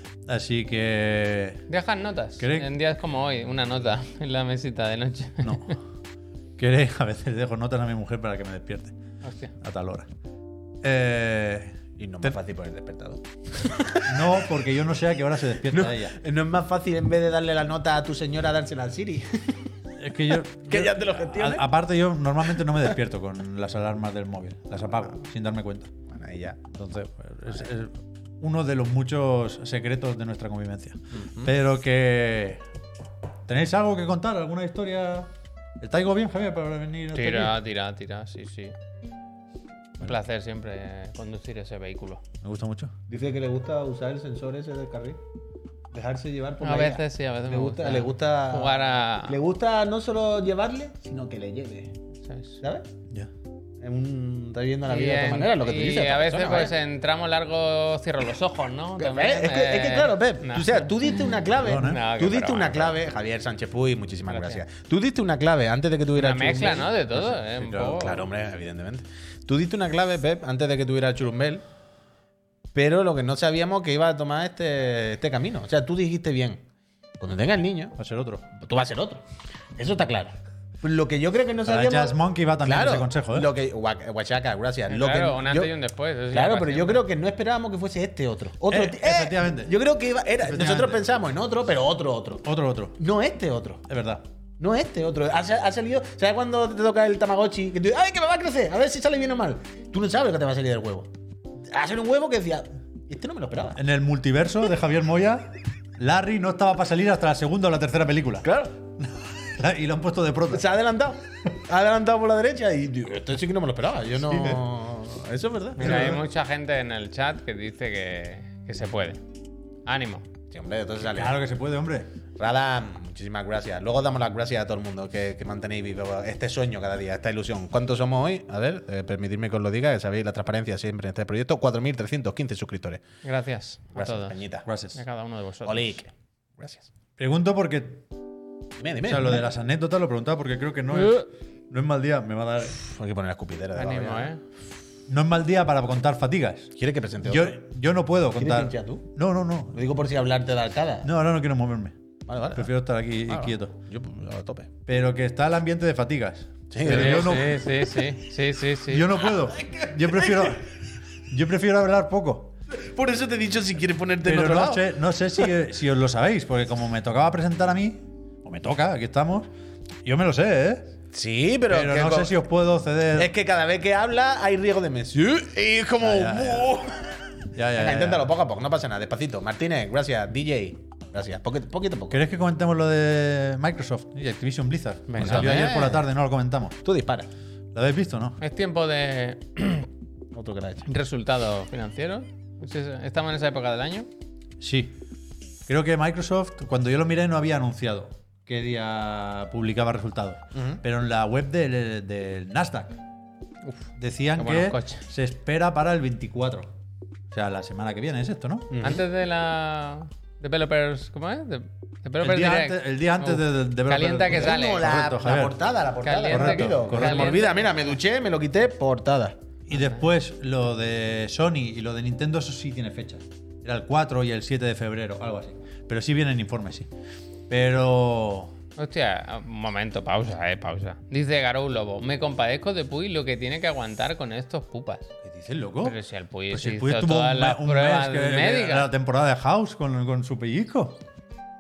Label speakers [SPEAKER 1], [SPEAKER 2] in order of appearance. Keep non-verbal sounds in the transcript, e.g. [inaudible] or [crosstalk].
[SPEAKER 1] Así que.
[SPEAKER 2] Dejan notas.
[SPEAKER 1] ¿Queréis-
[SPEAKER 2] En días como hoy, una nota [laughs] en la mesita de noche.
[SPEAKER 3] [laughs]
[SPEAKER 1] No. ¿Queréis? A veces dejo notas a mi mujer para que me despierte
[SPEAKER 2] Hostia.
[SPEAKER 1] a tal hora. Eh,
[SPEAKER 3] Y no es
[SPEAKER 1] Te-
[SPEAKER 3] más fácil por el despertador.
[SPEAKER 1] no, porque yo no sé a qué hora se despierta ella.
[SPEAKER 3] No es más fácil en vez de darle la nota a tu señora, dársela al Siri.
[SPEAKER 1] Es que yo.
[SPEAKER 3] Que
[SPEAKER 1] yo-
[SPEAKER 3] ya te lo gestione.
[SPEAKER 1] a- aparte, yo normalmente no me despierto con las alarmas del móvil. Las apago sin darme cuenta.
[SPEAKER 3] bueno, ahí ya.
[SPEAKER 1] Entonces, pues, es, es uno de los muchos secretos de nuestra convivencia. Pero que. ¿Tenéis algo que contar? ¿Alguna historia? ¿Estáis bien, Javier, para venir? este hasta
[SPEAKER 2] Tira,
[SPEAKER 1] aquí?
[SPEAKER 2] tira, tira. Sí, sí. Un placer siempre conducir ese vehículo.
[SPEAKER 1] Me gusta mucho.
[SPEAKER 3] Dice que le gusta usar el sensor ese del carril. Dejarse llevar por
[SPEAKER 2] A veces sí, a veces
[SPEAKER 3] Pues le
[SPEAKER 2] me gusta.
[SPEAKER 3] gusta, le gusta
[SPEAKER 2] jugar a.
[SPEAKER 3] Le gusta no solo llevarle, sino que le lleve.
[SPEAKER 2] ¿sabes?
[SPEAKER 3] ¿Sabes?
[SPEAKER 1] Ya.
[SPEAKER 3] Es un- Está viviendo la
[SPEAKER 2] Y
[SPEAKER 3] vida de
[SPEAKER 2] en-
[SPEAKER 3] otra manera, lo que tú
[SPEAKER 2] y
[SPEAKER 3] dices.
[SPEAKER 2] a
[SPEAKER 3] esta
[SPEAKER 2] veces,
[SPEAKER 3] persona,
[SPEAKER 2] pues
[SPEAKER 3] ¿eh?
[SPEAKER 2] en tramo largo cierro los ojos, ¿no?
[SPEAKER 3] Ve,
[SPEAKER 2] También,
[SPEAKER 3] Es que, es que,
[SPEAKER 2] eh,
[SPEAKER 3] claro, Pep,
[SPEAKER 2] no.
[SPEAKER 3] o sea, tú diste una clave,
[SPEAKER 1] Perdón, ¿eh?
[SPEAKER 2] No, que
[SPEAKER 3] tú diste
[SPEAKER 2] broma,
[SPEAKER 3] una
[SPEAKER 2] que
[SPEAKER 3] clave, Javier Sánchez Puy, muchísimas gracias.
[SPEAKER 2] Gracias.
[SPEAKER 3] Tú diste una clave antes de que tuviera
[SPEAKER 2] Una
[SPEAKER 3] el churumbel.
[SPEAKER 2] mezcla, ¿no? De todo, ¿eh? Un
[SPEAKER 1] claro,
[SPEAKER 2] poco.
[SPEAKER 3] Pues Claro, hombre, evidentemente. Tú diste una clave, Pep, antes de que tuviera el churumbel, pero lo que no sabíamos que iba a tomar este, este camino. O sea, tú dijiste bien. Cuando tenga el niño,
[SPEAKER 1] Va a ser otro.
[SPEAKER 3] tú vas a ser otro. Eso está claro. Lo que yo creo que no
[SPEAKER 1] Para
[SPEAKER 3] sabíamos.
[SPEAKER 1] Jazz Monkey va también
[SPEAKER 3] claro,
[SPEAKER 1] ese consejo, ¿eh?
[SPEAKER 3] Lo que, guaca- guachaca, gracias. Lo que
[SPEAKER 2] claro, un antes
[SPEAKER 3] yo-
[SPEAKER 2] y un después. eso sí,
[SPEAKER 3] Claro,
[SPEAKER 2] para
[SPEAKER 3] pero yo
[SPEAKER 2] siempre.
[SPEAKER 3] creo que no esperábamos que fuese este otro. Otro
[SPEAKER 1] Eh,
[SPEAKER 3] ti-
[SPEAKER 1] efectivamente.
[SPEAKER 3] Yo creo que iba, era,
[SPEAKER 1] Efectivamente.
[SPEAKER 3] nosotros pensamos en otro, pero otro, otro.
[SPEAKER 1] Otro, otro.
[SPEAKER 3] No este otro.
[SPEAKER 1] Es verdad.
[SPEAKER 3] No este otro. Ha, sa- ha salido. ¿Sabes cuando te toca el Tamagotchi? Que tú dices, ¡ay, que me va a crecer! A ver si sale bien o mal. Tú no sabes lo que te va a salir del huevo. Ha salido un huevo que decía, este no me lo esperaba.
[SPEAKER 1] En el multiverso de Javier Moya, Larry no estaba para salir hasta la segunda o la tercera película.
[SPEAKER 3] Claro.
[SPEAKER 1] [laughs] Y lo han puesto de pronto.
[SPEAKER 3] Se ha adelantado. Ha adelantado por la derecha y digo, esto sí que no me lo esperaba. Yo no. Eso es verdad.
[SPEAKER 2] Mira, hay mucha gente en el chat que dice que, que se puede. Ánimo.
[SPEAKER 3] Sí, hombre, entonces sale.
[SPEAKER 1] Claro que se puede, hombre.
[SPEAKER 3] Radam, muchísimas gracias. Luego damos las gracias a todo el mundo que, que mantenéis vivo este sueño cada día, esta ilusión. ¿Cuántos somos hoy? A ver, eh, permitidme que os lo diga, que sabéis la transparencia siempre en este proyecto. 4.315 suscriptores.
[SPEAKER 2] Gracias a
[SPEAKER 3] Gracias,
[SPEAKER 2] todos.
[SPEAKER 3] Peñita.
[SPEAKER 2] Y A
[SPEAKER 1] Gracias.
[SPEAKER 2] cada uno de vosotros.
[SPEAKER 3] Olik. Gracias.
[SPEAKER 1] Pregunto porque.
[SPEAKER 3] Dime,
[SPEAKER 1] O
[SPEAKER 3] dime.
[SPEAKER 1] sea, lo
[SPEAKER 3] dime.
[SPEAKER 1] de las anécdotas lo preguntaba porque creo que no es, no es mal día. Me va a dar.
[SPEAKER 3] Uf, Hay que poner la escupidera. de
[SPEAKER 2] Ánimo,
[SPEAKER 3] abajo, ya.
[SPEAKER 2] ¿eh?
[SPEAKER 1] No es mal día para contar fatigas.
[SPEAKER 3] ¿Quieres que presente
[SPEAKER 1] ¿eh? Yo,
[SPEAKER 3] otro?
[SPEAKER 1] yo no puedo contar.
[SPEAKER 3] pinchar tú?
[SPEAKER 1] No, no, no.
[SPEAKER 3] Lo digo por si hablarte de arcada.
[SPEAKER 1] No, ahora no quiero moverme.
[SPEAKER 3] Vale, vale.
[SPEAKER 1] Prefiero estar aquí
[SPEAKER 3] Vale, vale.
[SPEAKER 1] quieto.
[SPEAKER 3] Yo pues, a tope.
[SPEAKER 1] Pero que está el ambiente de fatigas.
[SPEAKER 3] Sí,
[SPEAKER 1] Pero yo
[SPEAKER 2] Sí,
[SPEAKER 1] no,
[SPEAKER 2] sí, sí, sí, sí, sí.
[SPEAKER 1] yo no
[SPEAKER 3] [laughs]
[SPEAKER 1] puedo. Yo prefiero, yo prefiero hablar poco.
[SPEAKER 3] Por eso te he dicho si quieres ponerte
[SPEAKER 1] Pero no sé, no sé si, si os lo sabéis, porque como me tocaba presentar a mí, o me toca, aquí estamos, yo me lo sé, ¿eh?
[SPEAKER 3] Sí, pero.
[SPEAKER 1] Pero,
[SPEAKER 3] que
[SPEAKER 1] no
[SPEAKER 3] co-
[SPEAKER 1] sé si os puedo ceder.
[SPEAKER 3] Es que cada vez que habla hay riesgo de Messi. Y es como.
[SPEAKER 1] Ya, ya, ya.
[SPEAKER 3] "Buah".
[SPEAKER 1] Ya, ya,
[SPEAKER 3] Venga,
[SPEAKER 1] ya, ya.
[SPEAKER 3] inténtalo poco a poco, no pasa nada, despacito. Martínez, gracias. DJ, gracias. Poquito, poquito a poco.
[SPEAKER 1] ¿Queréis que comentemos lo de Microsoft y Activision Blizzard? Me
[SPEAKER 2] Venga,
[SPEAKER 1] salió
[SPEAKER 2] hombre.
[SPEAKER 1] ayer por la tarde, no lo comentamos.
[SPEAKER 3] Tú disparas.
[SPEAKER 1] ¿Lo habéis visto, no?
[SPEAKER 2] Es tiempo de
[SPEAKER 3] Otro que la ha hecho.
[SPEAKER 2] resultados financieros. Sí, sí, Estamos en esa época del año.
[SPEAKER 1] Sí. Creo que Microsoft, cuando yo lo miré, no había anunciado qué día publicaba resultados. Pero en la web del, del Nasdaq decían
[SPEAKER 2] qué buenos
[SPEAKER 1] que
[SPEAKER 2] coches.
[SPEAKER 1] se espera para el 24. O sea, la semana que viene es esto, ¿no?
[SPEAKER 2] Antes de la. Developers. ¿Cómo es? De- Developer
[SPEAKER 1] El día,
[SPEAKER 2] Direct.
[SPEAKER 1] antes, el día antes
[SPEAKER 2] Uf,
[SPEAKER 1] de, de- de-
[SPEAKER 2] Calienta que
[SPEAKER 1] de-
[SPEAKER 2] sale.
[SPEAKER 3] No, la,
[SPEAKER 1] Correcto,
[SPEAKER 3] la
[SPEAKER 1] Javier.
[SPEAKER 3] portada, la portada.
[SPEAKER 2] Caliente
[SPEAKER 3] la
[SPEAKER 1] que-
[SPEAKER 3] portada.
[SPEAKER 1] correcto.
[SPEAKER 3] Se me olvida, mira, me duché, me lo quité, portada.
[SPEAKER 1] Y después lo de Sony y lo de Nintendo, eso sí tiene fechas. Era el 4 y el 7 de febrero, algo así. Pero sí vienen informes, sí. Pero.
[SPEAKER 2] Hostia, un momento, pausa, eh, pausa. Dice Garou Lobo, me compadezco de Puy lo que tiene que aguantar con estos pupas.
[SPEAKER 1] ¿Qué dices, loco?
[SPEAKER 2] Pero si el Puy
[SPEAKER 1] Pues
[SPEAKER 2] se
[SPEAKER 1] el Puy
[SPEAKER 2] hizo
[SPEAKER 1] estuvo
[SPEAKER 2] todas
[SPEAKER 1] un
[SPEAKER 2] las
[SPEAKER 1] me- un
[SPEAKER 2] pruebas
[SPEAKER 1] mes que- que-
[SPEAKER 2] médicas.
[SPEAKER 1] La temporada de House con, con su pellizco.